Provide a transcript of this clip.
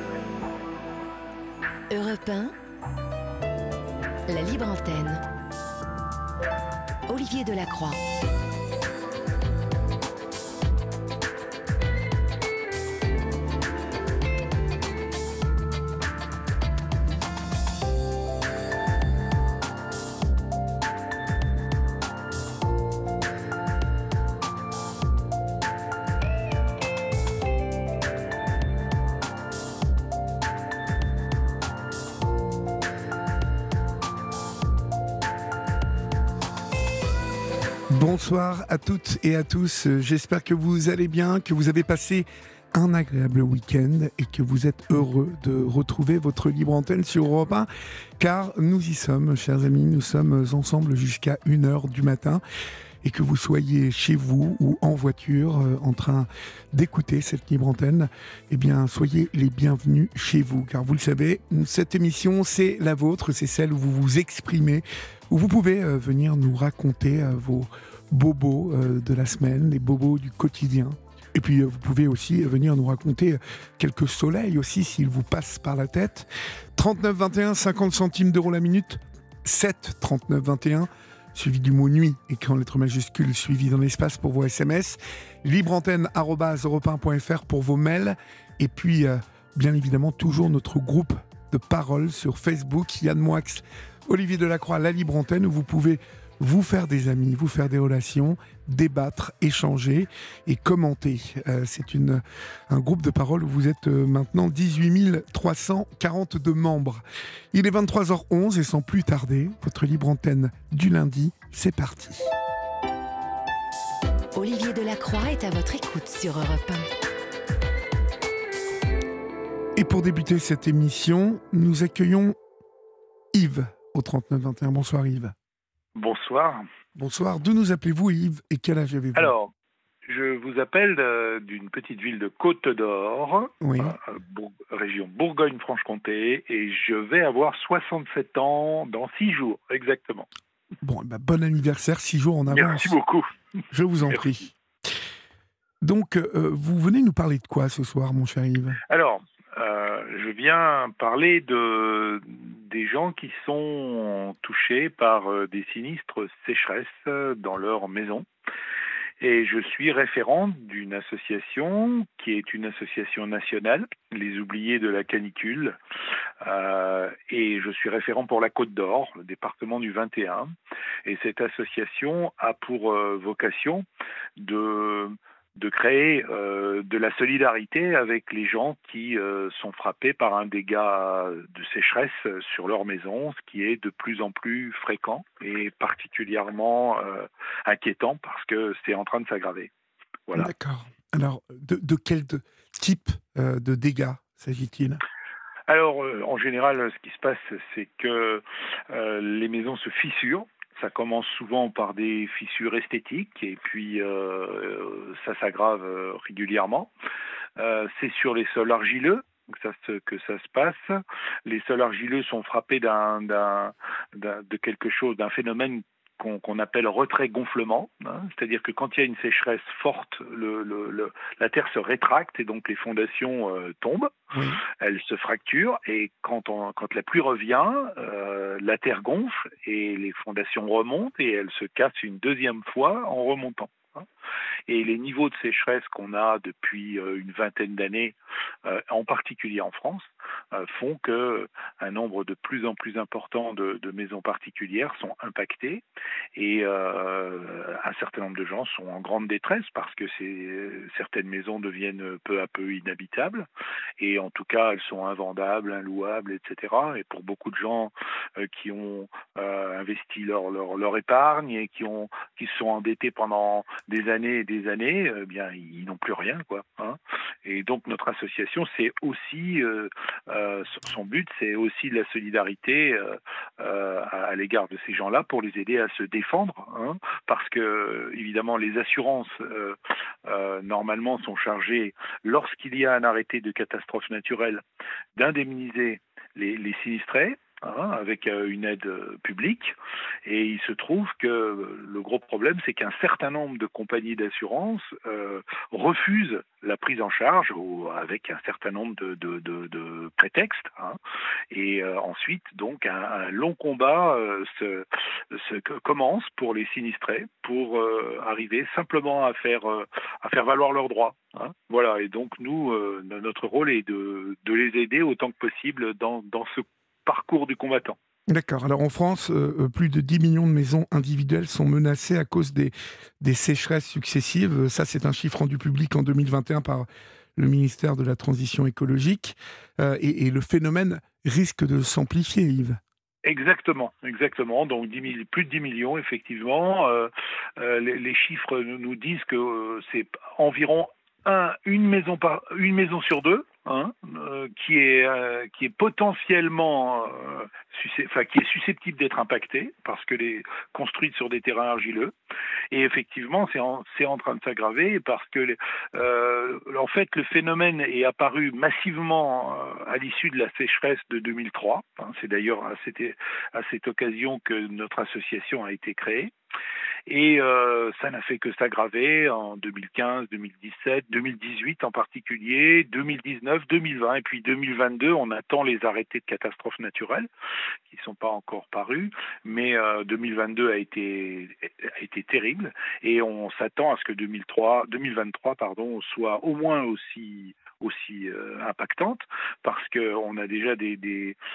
Europe 1, la libre antenne. Olivier Delacroix. Bonsoir à toutes et à tous. J'espère que vous allez bien, que vous avez passé un agréable week-end et que vous êtes heureux de retrouver votre libre antenne sur Europe 1, car nous y sommes, chers amis, nous sommes ensemble jusqu'à 1h du matin et que vous soyez chez vous ou en voiture euh, en train d'écouter cette libre antenne, eh bien, soyez les bienvenus chez vous. Car vous le savez, cette émission, c'est la vôtre, c'est celle où vous vous exprimez, où vous pouvez euh, venir nous raconter euh, vos bobos de la semaine, les bobos du quotidien. Et puis, vous pouvez aussi venir nous raconter quelques soleils aussi, s'ils vous passent par la tête. 39 21, 50 centimes d'euros la minute. 7 39 21 suivi du mot nuit, écrit en lettres majuscules, suivi dans l'espace pour vos SMS, libreantenne.fr pour vos mails, et puis, euh, bien évidemment, toujours notre groupe de parole sur Facebook, Yann Moix, Olivier Delacroix, La Libre Antenne, où vous pouvez vous faire des amis, vous faire des relations, débattre, échanger et commenter. Euh, c'est une, un groupe de parole où vous êtes euh, maintenant 18 342 membres. Il est 23h11 et sans plus tarder, votre libre antenne du lundi, c'est parti. Olivier Delacroix est à votre écoute sur Europe 1. Et pour débuter cette émission, nous accueillons Yves au 3921. Bonsoir Yves. Bonsoir. Bonsoir. D'où nous appelez-vous Yves et quel âge avez-vous? Alors, je vous appelle d'une petite ville de Côte d'Or, oui. Euh, région Bourgogne-Franche-Comté, et je vais avoir 67 ans dans 6 jours, exactement. Bon, eh ben, bon anniversaire, 6 jours en avance. Merci beaucoup. Je vous en prie. Donc, euh, vous venez nous parler de quoi ce soir, mon cher Yves? Alors, euh, je viens parler de, des gens qui sont touchés par euh, des sinistres sécheresses dans leur maison. Et je suis référent d'une association qui est une association nationale, les oubliés de la canicule, euh, et je suis référent pour la Côte d'Or, le département du 21. Et cette association a pour vocation de de créer euh, de la solidarité avec les gens qui euh, sont frappés par un dégât de sécheresse sur leur maison, ce qui est de plus en plus fréquent et particulièrement euh, inquiétant parce que c'est en train de s'aggraver. Voilà. D'accord. Alors, de, quel type de dégâts s'agit-il? Alors, en général, ce qui se passe, c'est que les maisons se fissurent ça commence souvent par des fissures esthétiques et puis euh, ça s'aggrave euh, régulièrement. Euh, c'est sur les sols argileux que ça, se, passe. Les sols argileux sont frappés d'un, de quelque chose, d'un phénomène qu'on appelle retrait-gonflement, hein. c'est-à-dire que quand il y a une sécheresse forte, le, le, la terre se rétracte et donc les fondations euh, tombent, elles se fracturent et quand, on, quand la pluie revient, euh, la terre gonfle et les fondations remontent et elles se cassent une deuxième fois en remontant. Hein. Et les niveaux de sécheresse qu'on a depuis euh, une vingtaine d'années, en particulier en France, font que un nombre de plus en plus important de, maisons particulières sont impactées et euh, un certain nombre de gens sont en grande détresse parce que certaines maisons deviennent peu à peu inhabitables et en tout cas elles sont invendables, inlouables, etc. Et pour beaucoup de gens euh, qui ont investi leur, épargne et qui se sont endettés pendant des années et des années, bien ils, n'ont plus rien quoi. Hein. Et donc notre association c'est aussi euh, son but, c'est aussi de la solidarité euh, euh, à, l'égard de ces gens-là pour les aider à se défendre, hein, parce que évidemment les assurances normalement sont chargées lorsqu'il y a un arrêté de catastrophe naturelle d'indemniser les, sinistrés, Hein, avec euh, une aide euh, publique. Et il se trouve que le gros problème, c'est qu'un certain nombre de compagnies d'assurance euh, refusent la prise en charge ou avec un certain nombre de, prétextes. Hein. Et ensuite, donc, un, long combat se, commence pour les sinistrés pour arriver simplement à faire, à faire valoir leurs droits. Hein. Voilà. Et donc, nous, notre rôle est de, de les aider autant que possible dans, dans ce parcours du combattant. D'accord. Alors en France, euh, euh, plus de 10 millions de maisons individuelles sont menacées à cause des, des sécheresses successives. Ça, c'est un chiffre rendu public en 2021 par le ministère de la Transition écologique. Euh, et, et, le phénomène risque de s'amplifier, Yves. Exactement, exactement. Donc 10 000, plus de 10 millions, effectivement. Euh, les, les, chiffres nous disent que c'est environ un, une, maison par, une maison sur deux Hein, euh, qui est euh, qui est potentiellement euh, enfin qui est susceptible d'être impactée parce que les construite sur des terrains argileux. Et effectivement c'est en, en train de s'aggraver parce que en fait le phénomène est apparu massivement à l'issue de la sécheresse de 2003 hein, c'est d'ailleurs à à cette occasion que notre association a été créée et euh, ça n'a fait que s'aggraver en 2015, 2017, 2018 en particulier, 2019, 2020 et puis 2022. On attend les arrêtés de catastrophes naturelles qui ne sont pas encore parus, mais euh, 2022 a été a été terrible et on s'attend à ce que 2003, 2023 pardon soit au moins aussi euh, impactante parce qu'on a déjà des,